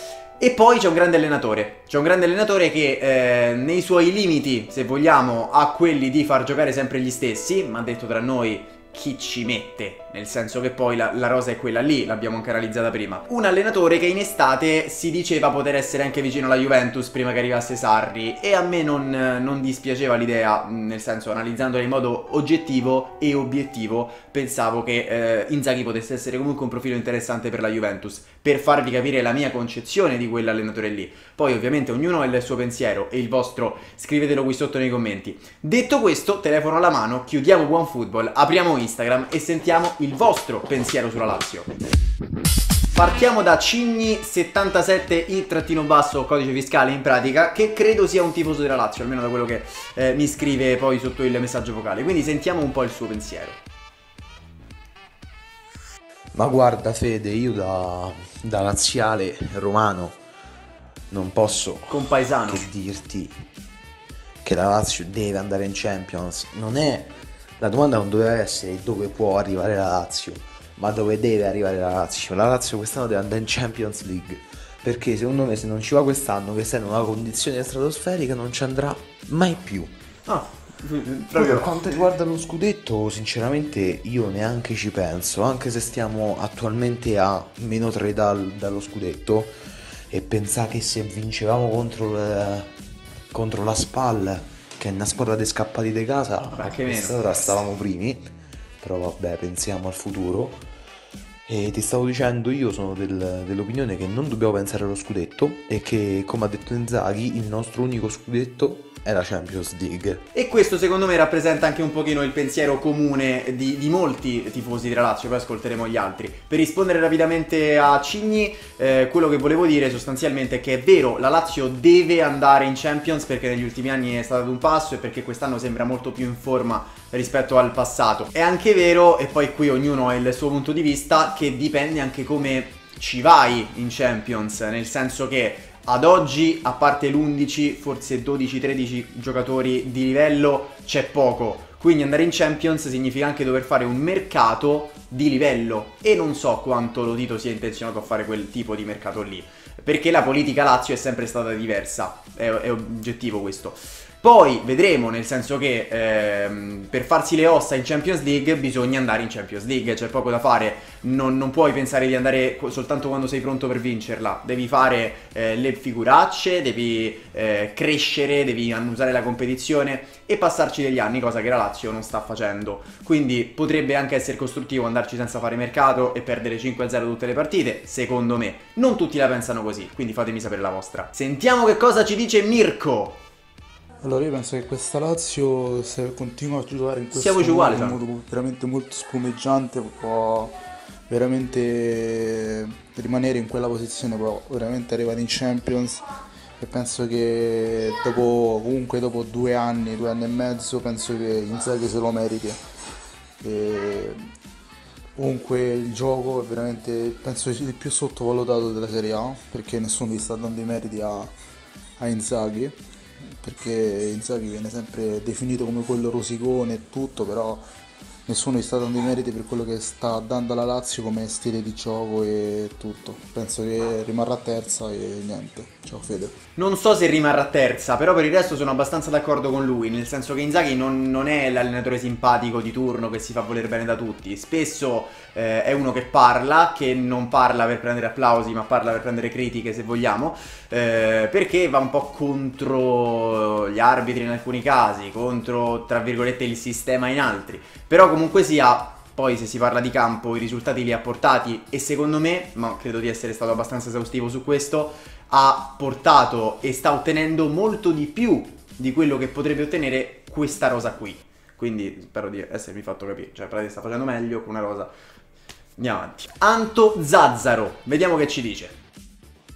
E poi c'è un grande allenatore, c'è un grande allenatore che eh, nei suoi limiti, se vogliamo, ha quelli di far giocare sempre gli stessi, ma detto tra noi chi ci mette, nel senso che poi la, la, rosa è quella lì, l'abbiamo anche analizzata prima. Un allenatore che in estate si diceva poter essere anche vicino alla Juventus prima che arrivasse Sarri e a me non, non dispiaceva l'idea, nel senso analizzandola in modo oggettivo e obiettivo, pensavo che eh, Inzaghi potesse essere comunque un profilo interessante per la Juventus, per farvi capire la mia concezione di quell'allenatore lì. Poi ovviamente ognuno ha il suo pensiero e il vostro scrivetelo qui sotto nei commenti. Detto questo, telefono alla mano, chiudiamo Buon apriamo Instagram e sentiamo il vostro pensiero sulla Lazio. Partiamo da Cigni77 il trattino basso codice fiscale in pratica che credo sia un tifoso della Lazio, almeno da quello che eh, mi scrive poi sotto il messaggio vocale. Quindi sentiamo un po' il suo pensiero. Ma guarda Fede, io da, da laziale romano non posso Compaesano. che dirti che la Lazio deve andare in Champions. Non è la domanda non doveva essere dove può arrivare la Lazio, ma dove deve arrivare la Lazio. La Lazio quest'anno deve andare in Champions League, perché secondo me se non ci va quest'anno, che sta in una condizione stratosferica, non ci andrà mai più. Ah, proprio. Per quanto riguarda lo scudetto, sinceramente io neanche ci penso, anche se stiamo attualmente a meno 3 dal, dallo scudetto e pensare che se vincevamo contro, le, contro la SPAL che è una squadra di scappati di casa, Ma che quest'ora stavamo primi, però vabbè, pensiamo al futuro. E ti stavo dicendo, io sono del, dell'opinione che non dobbiamo pensare allo scudetto e che, come ha detto Inzaghi, il nostro unico scudetto è la Champions League. E questo secondo me rappresenta anche un pochino il pensiero comune di, di molti tifosi della Lazio, poi ascolteremo gli altri. Per rispondere rapidamente a Cigni, eh, quello che volevo dire sostanzialmente è che è vero, la Lazio deve andare in Champions perché negli ultimi anni è stata ad un passo e perché quest'anno sembra molto più in forma rispetto al passato. È anche vero, e poi qui ognuno ha il suo punto di vista, che dipende anche come ci vai in Champions, nel senso che ad oggi, a parte l'11, forse 12-13 giocatori di livello, c'è poco. Quindi andare in Champions significa anche dover fare un mercato di livello e non so quanto lo Tito sia intenzionato a fare quel tipo di mercato lì. Perché la politica Lazio è sempre stata diversa, è, è oggettivo questo. Poi vedremo, nel senso che ehm, per farsi le ossa in Champions League bisogna andare in Champions League, c'è poco da fare, non, non puoi pensare di andare soltanto quando sei pronto per vincerla, devi fare eh, le figuracce, devi eh, crescere, devi annusare la competizione e passarci degli anni, cosa che la Lazio non sta facendo. Quindi potrebbe anche essere costruttivo andarci senza fare mercato e perdere 5-0 tutte le partite, secondo me. Non tutti la pensano così, quindi fatemi sapere la vostra. Sentiamo che cosa ci dice Mirko. Allora io penso che questa Lazio se continua a giocare in questo Siamo uguali, modo, modo veramente molto spumeggiante può veramente rimanere in quella posizione, può veramente arrivare in Champions. E penso che dopo, comunque dopo due anni, due anni e mezzo, penso che Inzaghi se lo meriti. E comunque il gioco è veramente, penso il più sottovalutato della Serie A, perché nessuno gli sta dando i meriti a, a Inzaghi perché Inzaghi viene sempre definito come quello rosicone e tutto, però nessuno gli sta dando i meriti per quello che sta dando alla Lazio come stile di gioco e tutto. Penso che rimarrà terza e niente. Ciao Fede. Non so se rimarrà terza, però per il resto sono abbastanza d'accordo con lui, nel senso che Inzaghi non, non è l'allenatore simpatico di turno che si fa voler bene da tutti. Spesso eh, è uno che parla, che non parla per prendere applausi, ma parla per prendere critiche se vogliamo, eh, perché va un po' contro gli arbitri in alcuni casi, contro, tra virgolette, il sistema in altri. Però comunque sia poi se si parla di campo i risultati li ha portati e secondo me, ma credo di essere stato abbastanza esaustivo su questo, ha portato e sta ottenendo molto di più di quello che potrebbe ottenere questa rosa qui. Quindi spero di essermi fatto capire, cioè praticamente sta facendo meglio con una rosa. Andiamo avanti. Anto Zazzaro, vediamo che ci dice.